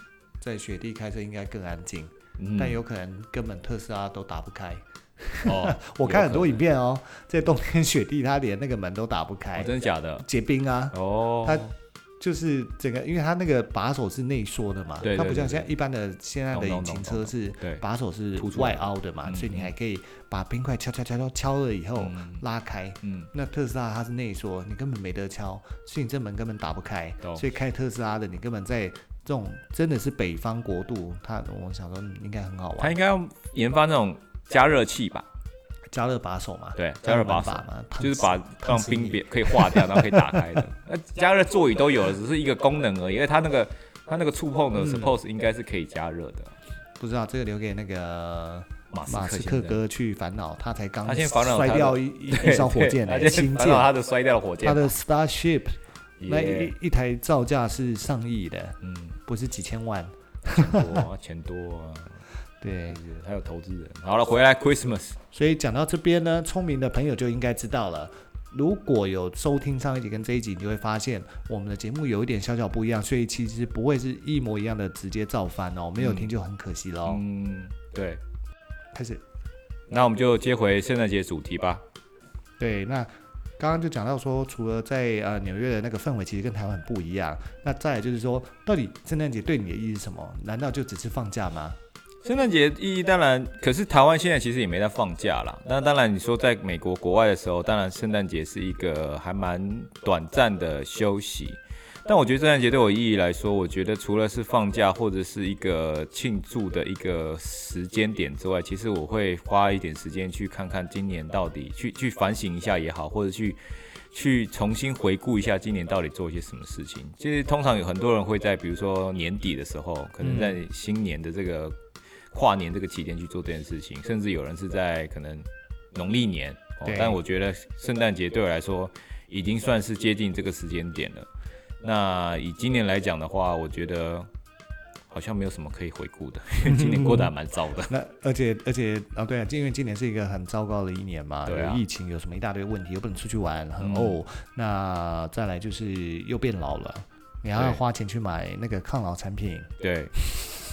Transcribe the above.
在雪地开车应该更安静，嗯但有可能根本特斯拉都打不开。，哦我看很多有影片哦，在冬天雪地，它连那个门都打不可能开哦，真的假的？结冰啊。哦，它就是整个，因为它那个把手是内缩的嘛，对对它不像对现在一般的现在的懂懂引擎懂车懂是对把手是凸出来外凹的嘛，嗯所以你嗯还可以把冰块敲敲敲敲敲了以后、嗯哦拉开。嗯那特斯拉它是内缩，你根本没得敲，所以你这门根本打不开。懂所以开特斯拉的你根本在这种真的是北方国度，它我想说嗯应该很好它玩，应该要研发那种加热器吧？加热把手嘛，对，加热把手。嘛，烫就是死把烫让死冰你别可以化掉，然后可以打 开的。那加热座椅都有了，只是一个功能而已。因为它那个它那个触碰呢、嗯 s u p p o s e 应该是可以加热的。不知道这个留给那个马斯马斯克克先生，哥去烦恼，他才刚他先烦恼摔他的掉一一一艘火箭、对欸，他新舰先看，到他的摔掉的火箭他嘛，的 Starship 那一 Yeah，一一台造价是上亿的，嗯，不是几千万。钱多啊，钱多啊，对就，是还有投资人。好了，回来 Christmas，所以讲到这边呢，聪明的朋友就应该知道了。如果有收听上一集跟这一集，你就会发现我们的节目有一点小小不一样，所以其实不会是一模一样的直接照翻哦，没有听就很可惜喽。嗯，对，开始，那我们就接回圣诞节主题吧。对，那刚刚就讲到说，除了在呃纽约的那个氛围其实跟台湾很不一样，那再来就是说，到底圣诞节对你的意义是什么？难道就只是放假吗？圣诞节意义当然，可是台湾现在其实也没在放假啦。那当然，你说在美国国外的时候，当然圣诞节是一个还蛮短暂的休息。但我觉得圣诞节对我意义来说，我觉得除了是放假或者是一个庆祝的一个时间点之外，其实我会花一点时间去看看今年到底去去反省一下也好，或者去去重新回顾一下今年到底做一些什么事情。其实通常有很多人会在比如说年底的时候，可能在新年的这个跨年这个期间去做这件事情，甚至有人是在可能农历年。哦对、但我觉得圣诞节对我来说已经算是接近这个时间点了。那以今年来讲的话，我觉得好像没有什么可以回 顾的，因为今年过得还蛮糟的。那而且而且啊、对啊，因为今年是一个很糟糕的一年嘛，对啊有疫情，有什么一大堆问题，又不能出去玩，很嗯哦。那再来就是又变老了，你还要对花钱去买那个抗老产品，对，